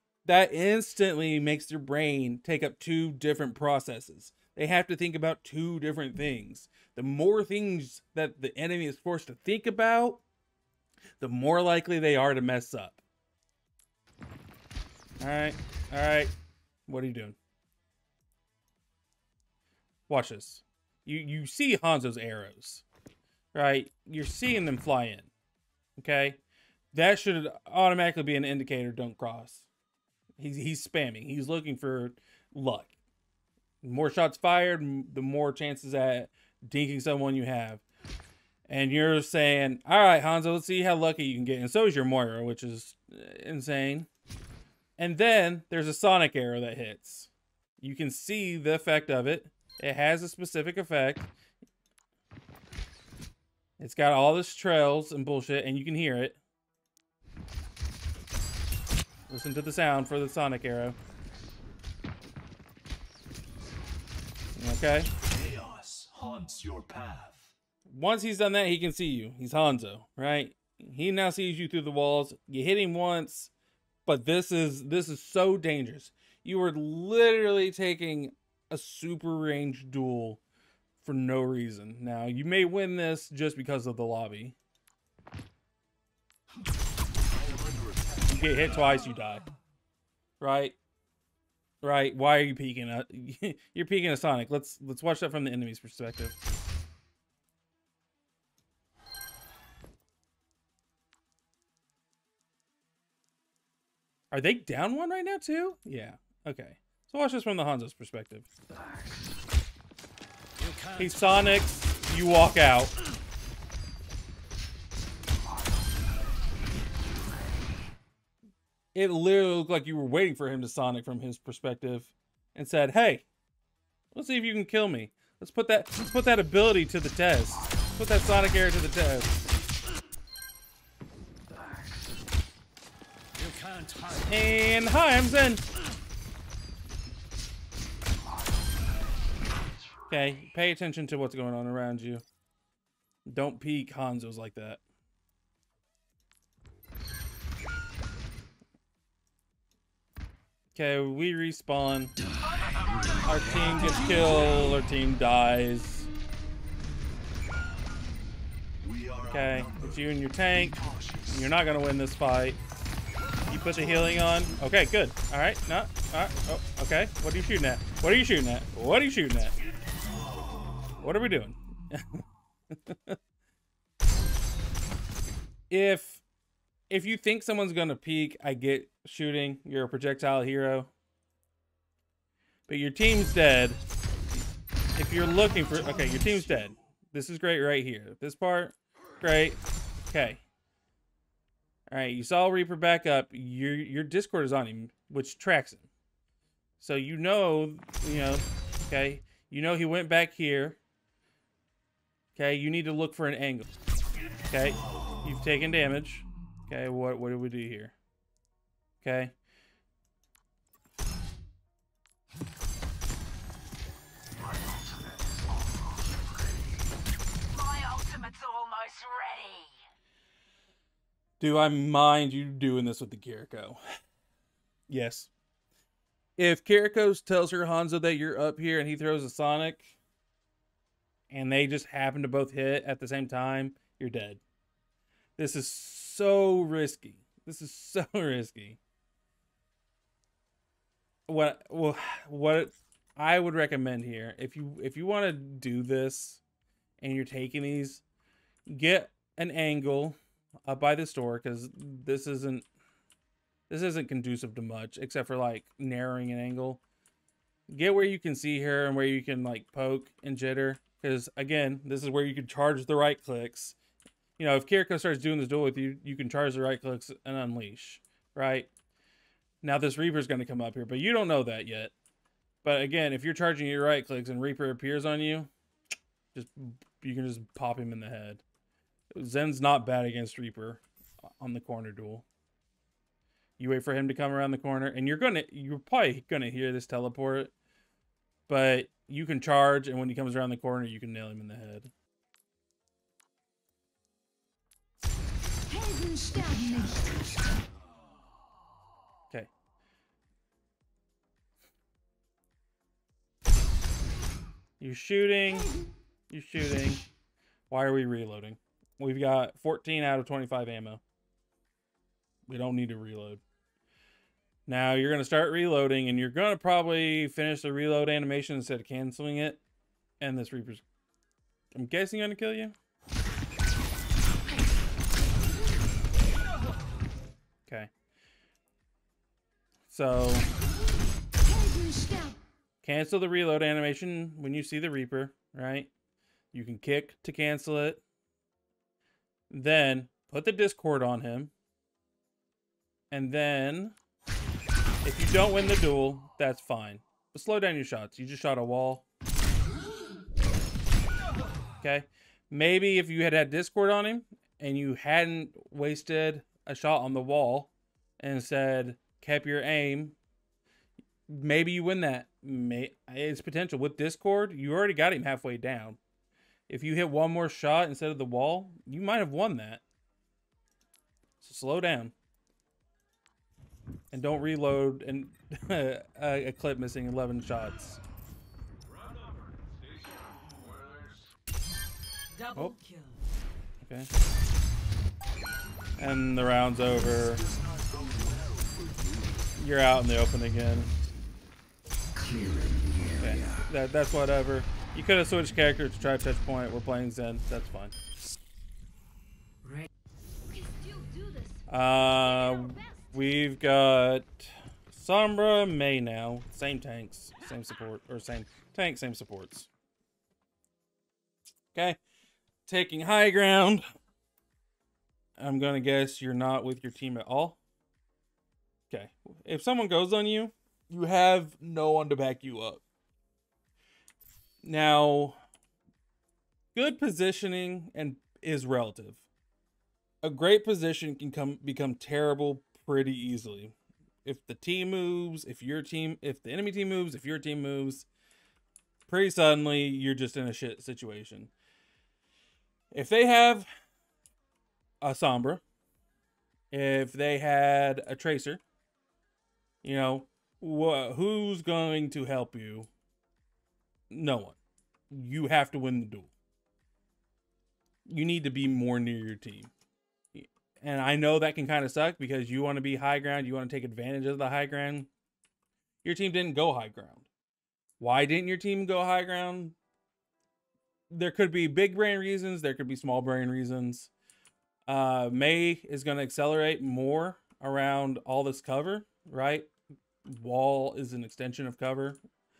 that instantly makes their brain take up two different processes. They have to think about two different things. The more things that the enemy is forced to think about, the more likely they are to mess up. All right. All right. What are you doing? Watch this. You you see Hanzo's arrows, right? You're seeing them fly in. Okay, that should automatically be an indicator. Don't cross. He's he's spamming. He's looking for luck. More shots fired, the more chances at dinking someone you have. And you're saying, "All right, Hanzo, let's see how lucky you can get." And so is your Moira, which is uh, insane. And then there's a sonic arrow that hits. You can see the effect of it. It has a specific effect. It's got all this trails and bullshit, and you can hear it. Listen to the sound for the sonic arrow. Okay. Chaos haunts your path. Once he's done that, he can see you. He's Hanzo, right? He now sees you through the walls. You hit him once, but this is this is so dangerous. You are literally taking a super range duel for no reason. Now, you may win this just because of the lobby. You get hit twice, you die. Right? Right. Why are you peeking at you're peeking at Sonic. Let's let's watch that from the enemy's perspective. Are they down one right now too? Yeah. Okay. So watch this from the Hanzo's perspective. Hey Sonic, you walk out. It literally looked like you were waiting for him to Sonic from his perspective and said, Hey, let's see if you can kill me. Let's put that let's put that ability to the test. Let's Put that Sonic air to the test. And hi, I'm Zen. Okay, pay attention to what's going on around you. Don't peek Hanzo's like that. Okay, we respawn. Our team gets killed, our team dies. Okay, it's you and your tank. You're not gonna win this fight. Put the healing on. Okay, good. Alright, no. Alright. Oh, okay. What are you shooting at? What are you shooting at? What are you shooting at? What are we doing? if if you think someone's gonna peek, I get shooting. You're a projectile hero. But your team's dead. If you're looking for okay, your team's dead. This is great right here. This part, great. Okay. Alright, you saw Reaper back up. Your your Discord is on him, which tracks him. So you know, you know, okay, you know he went back here. Okay, you need to look for an angle. Okay, you've taken damage. Okay, what what do we do here? Okay. Do I mind you doing this with the Kiriko? Yes. If Kiriko tells her Hanzo that you're up here and he throws a Sonic and they just happen to both hit at the same time, you're dead. This is so risky. This is so risky. What well what I would recommend here, if you if you want to do this and you're taking these, get an angle up by this door because this isn't this isn't conducive to much except for like narrowing an angle. Get where you can see here and where you can like poke and jitter because again, this is where you can charge the right clicks. You know, if Kiriko starts doing this duel with you, you can charge the right clicks and unleash, right? Now this Reaper's going to come up here, but you don't know that yet. But again, if you're charging your right clicks and Reaper appears on you, just you can just pop him in the head. Zen's not bad against Reaper on the corner duel. You wait for him to come around the corner, and you're gonna you're probably gonna hear this teleport, but you can charge, and when he comes around the corner, you can nail him in the head. Helden sterben nicht. Okay. You're shooting. You're shooting. Why are we reloading? We've got 14 out of 25 ammo. We don't need to reload. Now you're going to start reloading, and you're going to probably finish the reload animation instead of canceling it. And this Reaper's, I'm guessing, going to kill you. Okay. So cancel the reload animation when you see the Reaper, right? You can kick to cancel it. Then put the Discord on him. And then if you don't win the duel, that's fine. But slow down your shots. You just shot a wall. Okay. Maybe if you had had Discord on him and you hadn't wasted a shot on the wall and said, kept your aim, maybe you win that. May it's potential with Discord. You already got him halfway down. If you hit one more shot instead of the wall, you might have won that. So slow down. And don't reload and a, a clip missing 11 shots. Double Oh. kill. Okay. And the round's over. You're out in the open again. Okay. That, that's whatever. You could have switched characters to try to touch point. We're playing Zen. That's fine. We still do this. Uh, we've got Sombra, Mei now. Same tanks, same support, or same tank, same supports. Okay. Taking high ground. I'm gonna guess you're not with your team at all. Okay. If someone goes on you, you have no one to back you up. Now, good positioning and is relative a great position can come become terrible pretty easily. If the team moves, if your team, if the enemy team moves, if your team moves, pretty suddenly you're just in a shit situation. If they have a Sombra, if they had a Tracer, you know, wh- who's going to help you? No one. You have to win the duel. You need to be more near your team. And I know that can kind of suck because you want to be high ground, you want to take advantage of the high ground. Your team didn't go high ground. Why didn't your team go high ground? There could be big brain reasons, there could be small brain reasons. Uh, Mei is going to accelerate more around all this cover, right? Wall is an extension of cover,